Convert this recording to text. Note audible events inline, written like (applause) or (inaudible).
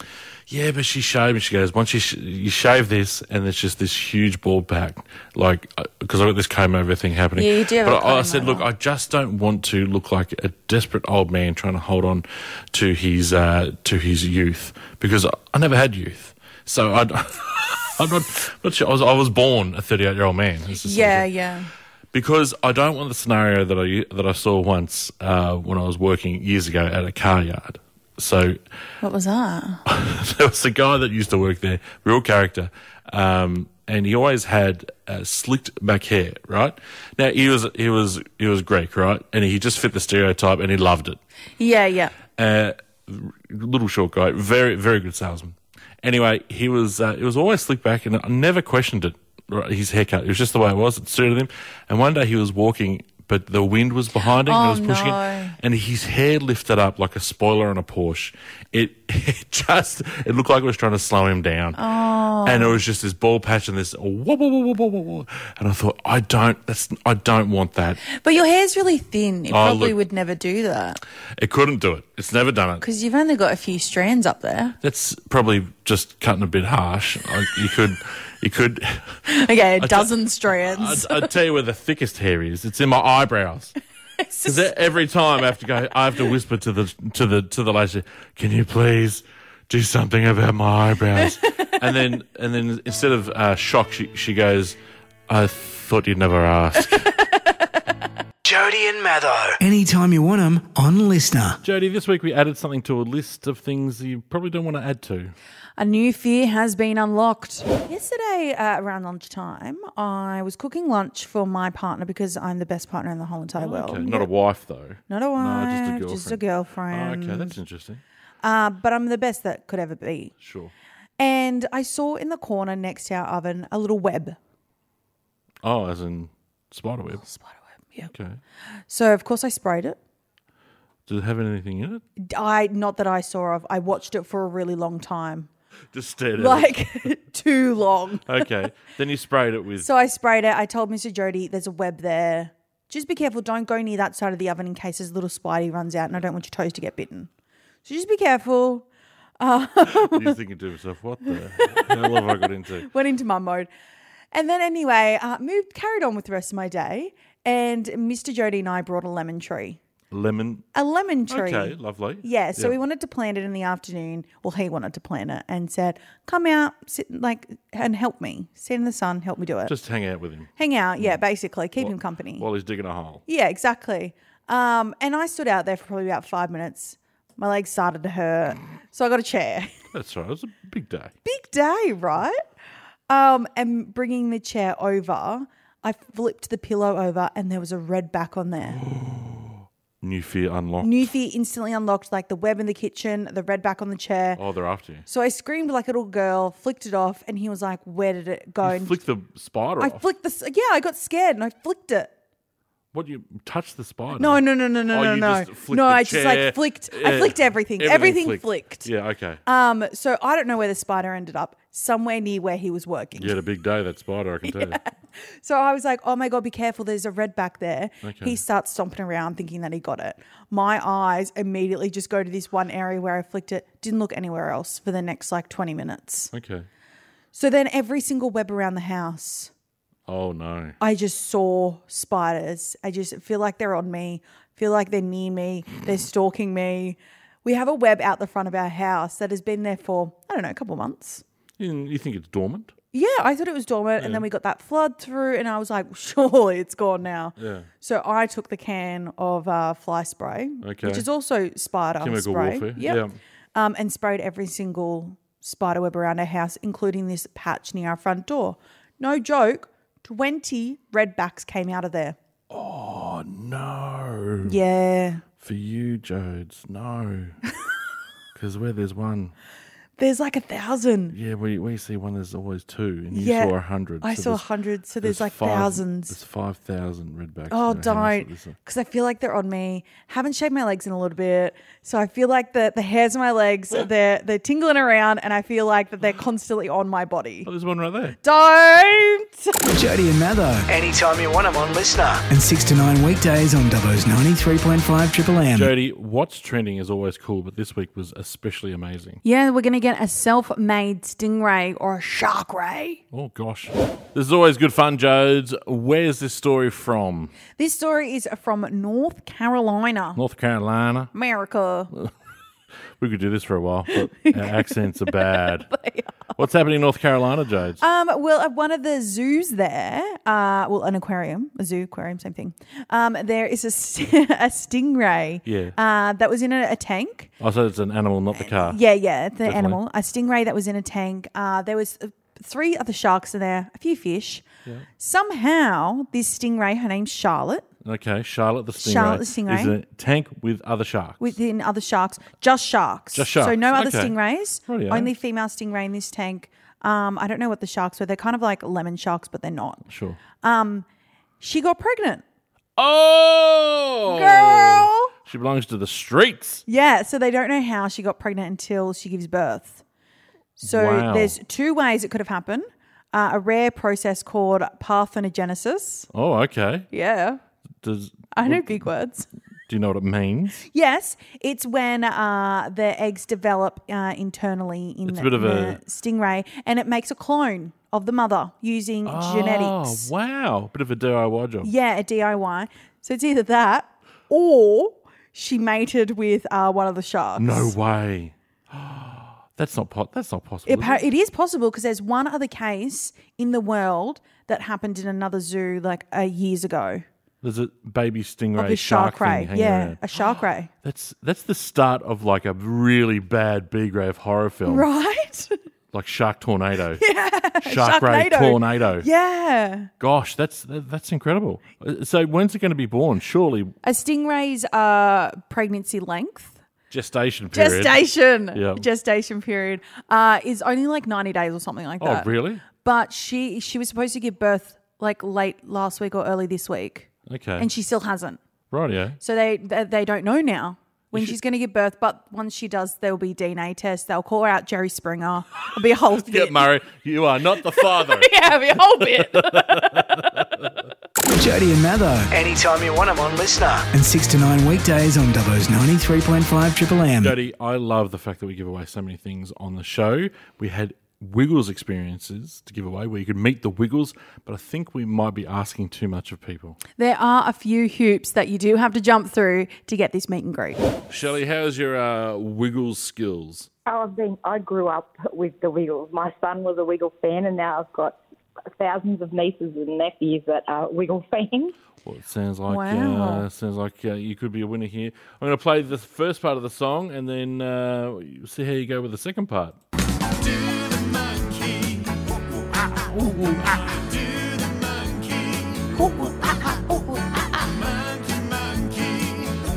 Yeah, but she shaved me. She goes, once you, sh- you shave this, and it's just this huge bald pack, like, because I've got this comb over thing happening. Yeah, you do have But a I, I comb said, over. look, I just don't want to look like a desperate old man trying to hold on to his, uh, to his youth, because I, I never had youth. So I, (laughs) I'm not, not sure. I was, I was born a 38 year old man. It's just- Yeah, yeah. because I don't want the scenario that I that I saw once uh, when I was working years ago at a car yard. So What (laughs) was that? there was a guy that used to work there, real character, um, and he always had uh, slicked back hair. Right now, he was he was he was Greek, right, and he just fit the stereotype, and he loved it. Yeah, yeah. Uh, little short guy, very very good salesman. Anyway, he was uh, it was always slicked back, and I never questioned it. Right, his haircut, it was just the way it was. It suited him. And one day he was walking. But the wind was behind him Oh, and it was pushing no. him, and his hair lifted up like a spoiler on a Porsche. It, (laughs) it just it looked like it was trying to slow him down. Oh. And it was just this ball patch and this whoa, whoa, whoa, whoa, whoa, whoa, whoa. And I thought, I don't that's I don't want that. But your hair's really thin. It probably Oh, look- would never do that It couldn't do it. It's never done it. because you've only got a few strands (laughs) up there. That's probably just cutting a bit harsh. I, you could, you could. Okay, a t- dozen strands. I'd, I'd tell you where the thickest hair is. It's in my eyebrows. Because every time I have to go, I have to whisper to the to the to the lady, "Can you please do something about my eyebrows?" and then and then instead of uh, shock, she she goes, "I thought you'd never (laughs) ask." Jody and Matho. Anytime you want them on Listener. Jody, this week we added something to a list of things you probably don't want to add to. A new fear has been unlocked. Yesterday, uh, around lunchtime, I was cooking lunch for my partner because I'm the best partner in the whole entire world. Okay, not a wife though. Not a wife, No, just Oh, a okay, girlfriend. that's interesting. Uh, but I'm the best that could ever be. Sure. And I saw in the corner next to our oven a little web. Oh, as in spider web. Spider web, yeah. Okay. So, of course, I sprayed it. Does it have anything in it? I Not that I saw of, I watched it for a really long time. Just stared at it. Like, (laughs) too long. (laughs) Okay. Then you sprayed it with. So I sprayed it. I told Mr. Jody, there's a web there. Just be careful. Don't go near that side of the oven in case this little spidey runs out and I don't want your toes to get bitten. So just be careful. You're thinking to yourself, what the hell have I got into? Went into mum mode. And then anyway, uh, moved, carried on with the rest of my day. And Mr. Jody and I brought a lemon tree. Lemon. A lemon tree. Okay, lovely. Yeah, so we wanted to plant it in the afternoon. Well, he wanted to plant it and said, "Come out, sit like and help me. Sit in the sun, help me do it. Just hang out with him Hang out, yeah, basically, keep him company." while he's digging a hole. Yeah, exactly. Um, and I stood out there for probably about five minutes. My legs started to hurt. So I got a chair. (laughs) That's right. It was a big day. Big day, right? Um, and bringing the chair over, I flipped the pillow over and there was a red back on there. (gasps) New fear unlocked. New fear instantly unlocked like the web in the kitchen, the red back on the chair. oh, they're after you. So I screamed like a little girl, flicked it off, and he was like, Where did it go? You and flick the spider I off. flicked this. Yeah, I got scared and I flicked it. what you touch the spider? No, no, no, no, no, Oh, no, you no. just flicked No, the I just chair. like flicked. I Yeah. flicked everything. Everything, flicked. Yeah. Okay. Um, so I don't know where the spider ended up. Somewhere near where he was working. you had a big day. That spider, I can (laughs) tell you. So I was like, "Oh my god, be careful! There's a red back there." Okay. He starts stomping around, thinking that he got it. My eyes immediately just go to this one area where I flicked it. Didn't look anywhere else for the next like 20 minutes. Okay. So then every single web around the house, Oh no. I just saw spiders. I just feel like they're on me. Feel like they're near me. They're stalking me. We have a web out the front of our house that has been there for I don't know a couple months. You, you think it's dormant? Yeah, I thought it was dormant, and then we got that flood through, and I was like, (laughs) surely it's gone now. Yeah. So I took the can of uh, fly spray, Okay. which is also spider Chemical spray, warfare. Yep. Yeah. um, and sprayed every single spider web around our house, including this patch near our front door. No joke, twenty redbacks came out of there. No. Yeah, (laughs) For you, Jodes. No. Because where there's one, There's like a thousand. Yeah, we, we see one, there's always two, and you Yeah, saw a hundred. I saw a there's- hundred, so there's, like five- thousands. There's 5,000 redbacks. Oh, in a house don't. like this. Because I feel like they're on me. Haven't shaved my legs in a little bit. So I feel like the, the hairs on (laughs) my legs, they're, they're tingling around, and I feel like that they're constantly on my body. Oh, there's one right there. Don't! Jody and Matho. Anytime you want them on Listener. And 6 to 9 weekdays on Dubbo's 93.5 Triple M. (laughs) Jody, what's trending is always cool, but this week was especially amazing. Yeah, we're going to get a self made stingray or a shark ray. Oh, gosh. This is always good fun, Jodes. Where's this story from? This story is from North Carolina, North Carolina. America. (laughs) We could do this for a while, (laughs) but our accents are bad. What's happening in North Carolina, Jodes? Um, well, at one of the zoos there, uh, well, an aquarium, a zoo, aquarium, same thing. Um, there is a, st- (laughs) a stingray Yeah. uh, that was in a, a tank. I said Oh, it's an animal, not the car. Yeah, yeah, the animal. A stingray that was in a tank. Uh, there was uh, three other sharks in there, a few fish. Somehow, this stingray, her name's Charlotte, Okay, Charlotte the Stingray. Charlotte the Stingray. Is in a tank with other sharks. within other sharks, just sharks. Just So no sharks, other okay. stingrays, Rightio. only female stingray in this tank. Um, I don't know what the sharks were. They're kind of like lemon sharks, but they're not. sure. She got pregnant. Oh! Girl! She belongs to the streets. Yeah, so they don't know how she got pregnant until she gives birth. So Wow. there's two ways it could have happened. Uh, a rare process called parthenogenesis. Oh, okay. Yeah. Does I know big words. do you know what it means? Yes, it's when uh, the eggs develop uh, internally in It's a the, bit of the a- stingray, and it makes a clone of the mother using genetics. Oh, wow. Bit of a DIY job. Yeah, a DIY. So it's either that or she mated with uh, one of the sharks. No way. (gasps) That's not po- that's not possible. It, is pa- it? it is possible because there's one other case in the world that happened in another zoo like uh, years ago There's a baby of stingray a shark, thing ray. hanging Yeah, around. a shark ray. (laughs) That's that's the start of like a really bad B grave horror film. Right? (laughs) Like Shark Tornado. Yeah. Shark Ray Sharknado. Tornado. yeah. Gosh, that's that, that's incredible. Uh, So when's it going to be born? Surely A stingray's uh, pregnancy length. gestation period. Gestation, Yep. gestation period uh, is only like ninety days or something like Oh, that. really? But she she was supposed to give birth like late last week or early this week, Okay. and she still hasn't. right, yeah. So they they, they don't know now when she's going to give birth. But once she does, there'll be DNA tests. They'll call out Jerry Springer. It'll be a whole (laughs) Get bit. Murray, you are not the father. (laughs) yeah, it'll be a whole (laughs) bit. Jody and Matho. Anytime you want them on Listener. And 6 to 9 weekdays on Dubbo's 93.5 Triple M. Jody, I love the fact that we give away so many things on the show. We had Wiggles experiences to give away where you could meet the Wiggles, but I think we might be asking too much of people. there are a few hoops that you do have to jump through to get this meet and greet. Shelley, how's your uh, Wiggles skills? Oh, I've been. I grew up with the Wiggles. My son was a Wiggle fan, and now I've got thousands of nieces and nephews that are Wiggle (laughs) fans. Well, it sounds like Wow. uh, sounds like uh, you could be a winner here. I'm going to play the first part of the song and then uh, see how you go with the second part.